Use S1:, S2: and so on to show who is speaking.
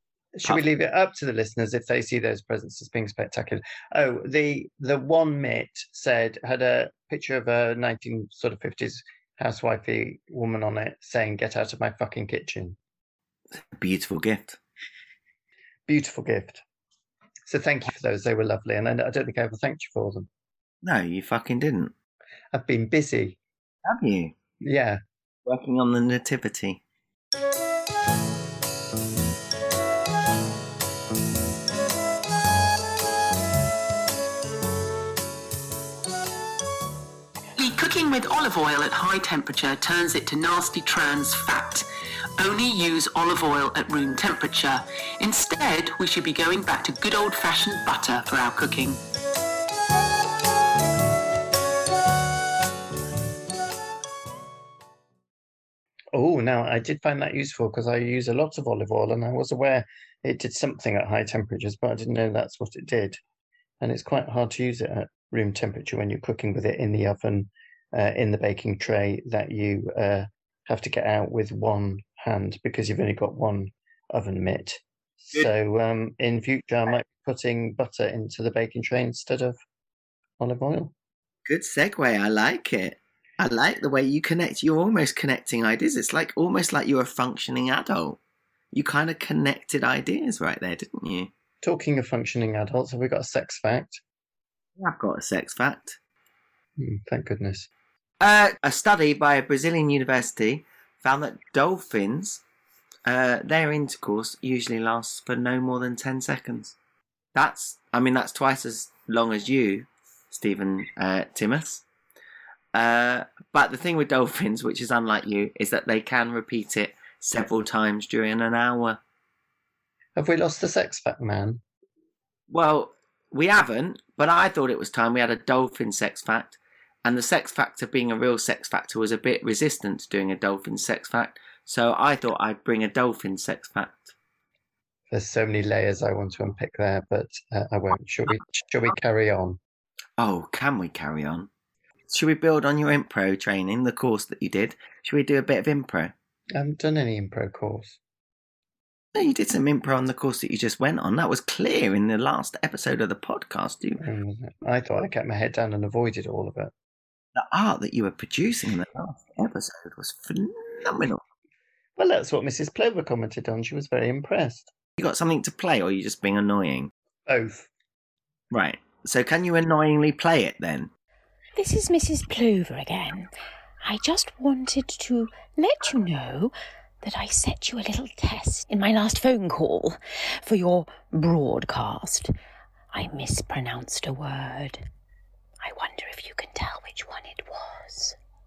S1: Should we leave it up to the listeners if they see those presents as being spectacular? Oh, the the one mitt said had a picture of a nineteen sort of fifties housewifey woman on it saying, "Get out of my fucking kitchen."
S2: Beautiful gift.
S1: Beautiful gift. So thank you for those. They were lovely, and I, I don't think I ever thanked you for them.
S2: No, you fucking didn't.
S1: I've been busy.
S2: Have you?
S1: Yeah.
S2: Working on the nativity.
S3: Olive oil at high temperature turns it to nasty trans fat. Only use olive oil at room temperature. Instead, we should be going back to good old-fashioned butter for our cooking.
S1: Oh, now I did find that useful because I use a lot of olive oil and I was aware it did something at high temperatures, but I didn't know that's what it did. And it's quite hard to use it at room temperature when you're cooking with it in the oven, uh, in the baking tray that you uh, have to get out with one hand because you've only got one oven mitt. So um, in future, I might be putting butter into the baking tray instead of olive oil.
S2: Good segue. I like it. I like the way you connect. You're almost connecting ideas. It's like almost like you're a functioning adult. You kind of connected ideas right there, didn't you?
S1: Talking of functioning adults, have we got a sex fact?
S2: I've got a sex fact.
S1: Hmm, thank goodness.
S2: Uh, a study by a Brazilian university found that dolphins, uh, their intercourse usually lasts for no more than 10 seconds. That's, I mean, that's twice as long as you, Stephen uh, Timmis. Uh, but the thing with dolphins, which is unlike you, is that they can repeat it several times during an hour.
S1: Have we lost the sex fact man?
S2: Well, we haven't, but I thought it was time we had a dolphin sex fact. And the sex factor being a real sex factor was a bit resistant to doing a dolphin sex fact. So I thought I'd bring a dolphin sex fact.
S1: There's so many layers I want to unpick there, but uh, I won't. Shall we? Shall we carry on?
S2: Oh, can we carry on? Should we build on your impro training, the course that you did? Should we do a bit of impro?
S1: I haven't done any impro course.
S2: No, you did some impro on the course that you just went on. That was clear in the last episode of the podcast. You,
S1: I thought I kept my head down and avoided all of it.
S2: The art that you were producing in the last episode was phenomenal.
S1: Well, that's what Mrs. Plover commented on. She was very impressed.
S2: You got something to play, or are you just being annoying?
S1: Both.
S2: Right. So can you annoyingly play it then?
S4: This is Mrs. Plover again. I just wanted to let you know that I set you a little test in my last phone call for your broadcast. I mispronounced a word. I wonder if you can tell which one it was